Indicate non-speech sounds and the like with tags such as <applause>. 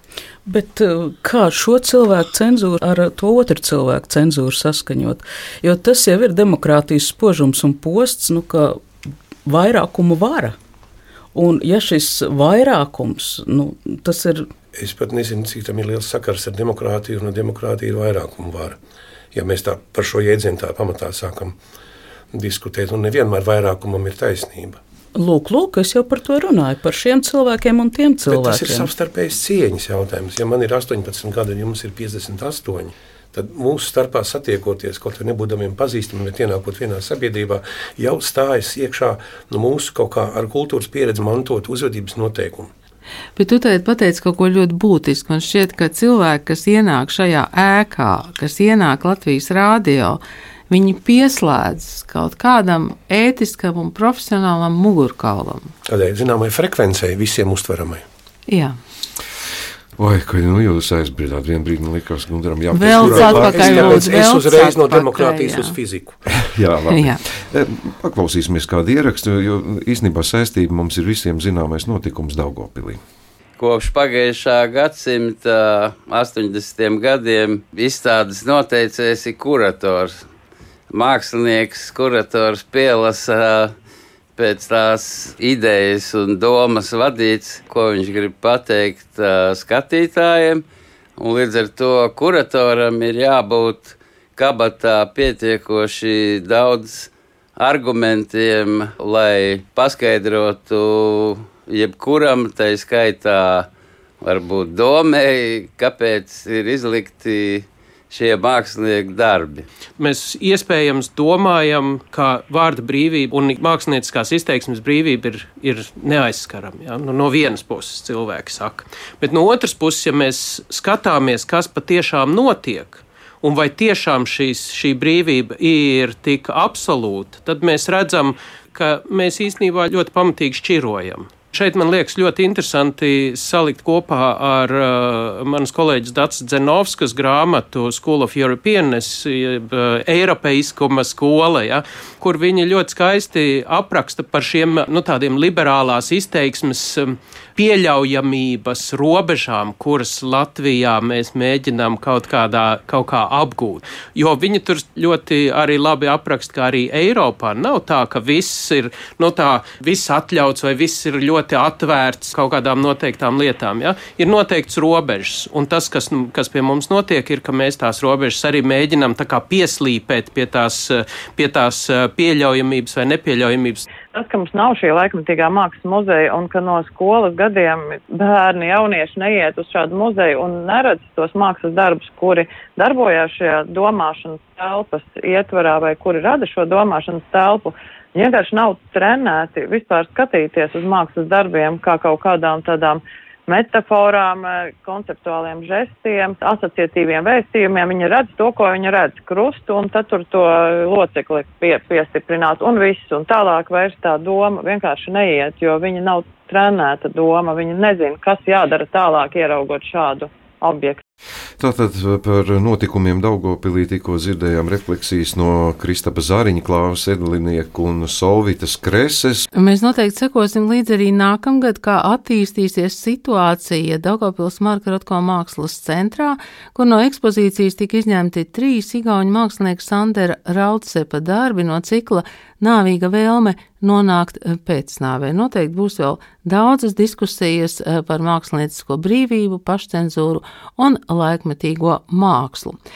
Bet eh, kā šo cilvēku cenzūru ar to otru cilvēku cenzūru saskaņot? Jo tas jau ir demokrātijas spožums un posts, nu, ka vairākumu vara. Un ja šis vairākums, nu, tas ir. Es pat nezinu, cik tam ir liels sakars ar demokrātiju, un demokrātija ir vairākuma vara. Ja mēs tā par šo jēdzienu tā pamatā sākam diskutēt, un nevienmēr vairākumam ir taisnība. Lūk, lūk, es jau par to runāju, par šiem cilvēkiem un tiem cilvēkiem. Bet tas ir savstarpējas cieņas jautājums. Ja man ir 18 gadi, un jums ir 58, tad mūsu starpā satiekoties, kaut arī nebūdamiem pazīstamiem, bet ienākot vienā sabiedrībā, jau stājas iekšā no mūsu kaut kā ar kultūras pieredzi mantot uzvedības noteikumu. Bet tu teici, pateici kaut ko ļoti būtisku. Man šķiet, ka cilvēki, kas ienāk šajā ēkā, kas ienāk Latvijas rādio, viņi pieslēdz kaut kādam ētiskam un profesionālam mugurkaulam. Tādai zināmai frekvencei, visiem uztveramai. Jā. Vai, ka nu, jūs aizbridāt vienā brīdī, man liekas, Gundaram jāpēc. Vēl atpakaļ, es vēl uzreiz no demokrātijas jā. uz fiziku. <laughs> Jā, labi. Jā. E, Paklausīsimies kādu ierakstu, jo īstenībā saistība mums ir visiem zināmais notikums Daugopilī. Kopš pagājušā gadsimta 80. gadiem izstādes noteicējs ir kurators. Mākslinieks, kurators pielasa pēc tās idejas un domas vadīts, ko viņš grib pateikt skatītājiem. Un līdz ar to kuratoram ir jābūt kabatā pietiekoši daudz argumentiem, lai paskaidrotu jebkuram, tā skaitā, varbūt domēji, kāpēc ir izlikti šie mākslinieki darbi. Mēs iespējams domājam, ka vārda brīvība un mākslinieckās izteiksmes brīvība ir, ir neaizskarama. Ja? Nu, no vienas puses cilvēki saka, bet no otras puses, ja mēs skatāmies, kas patiešām notiek. Un vai tiešām šīs, šī brīvība ir tik absolūta, tad mēs redzam, ka mēs īstenībā ļoti pamatīgi šķirojam. Šeit man liekas ļoti interesanti salikt kopā ar uh, manas kolēģis Dārsa Zenovskas grāmatu School of Europeanness, jeb uh, Eiropeiskuma skola, ja, kur viņi ļoti skaisti apraksta par šiem nu, tādiem liberālās izteiksmes um, pieļaujamības robežām, kuras Latvijā mēs mēģinām kaut kādā kaut kā apgūt. Jo viņi tur ļoti arī labi apraksta, ka arī Eiropā nav tā, ka viss ir, nu tā, viss atļauts vai viss ir ļoti atvērts kaut kādām noteiktām lietām. Ja? Ir noteikts robežas, un tas, kas, nu, kas pie mums notiek, ir, ka mēs tās robežas arī mēģinām pieslīpēt pie tās, pie tās pieļaujamības vai nepieļaujamības. Tas, ka mums nav šī laikmatīgā mākslas muzeja un ka no skolas gadiem bērni, jaunieši neiet uz šādu muzeju un neredz tos mākslas darbus, kuri darbojās šajā domāšanas telpas ietvarā vai kuri rada šo domāšanas telpu, viņi vienkārši nav trenēti vispār skatīties uz mākslas darbiem kā kaut kādām tādām metaforām, konceptuāliem žestiem, asociatīviem vēstījumiem. Viņi redz to, ko viņi redz krustu, un tad tur to locekli pie, piestiprināt, un viss, un tālāk vairs tā doma vienkārši neiet, jo viņi nav trenēta doma, viņi nezina, kas jādara tālāk, ieraugot šādu objektu. Tātad par notikumiem Daugopilī tikko dzirdējām refleksijas no Kristapa Zāriņa, Klāvas Edlinieku un Solvitas Kreses. Mēs noteikti sekosim līdzi arī nākamgad, kā attīstīsies situācija Daugopils Marka Rotko mākslas centrā, kur no ekspozīcijas tika izņemti trīs igauņu mākslinieku Sandera Raudsepa darbi no cikla Nāvīga vēlme nonākt pēcnāvē. Noteikti būs vēl daudzas diskusijas par māksliniecisko brīvību, pašcensūru un laikmetīgo mākslu.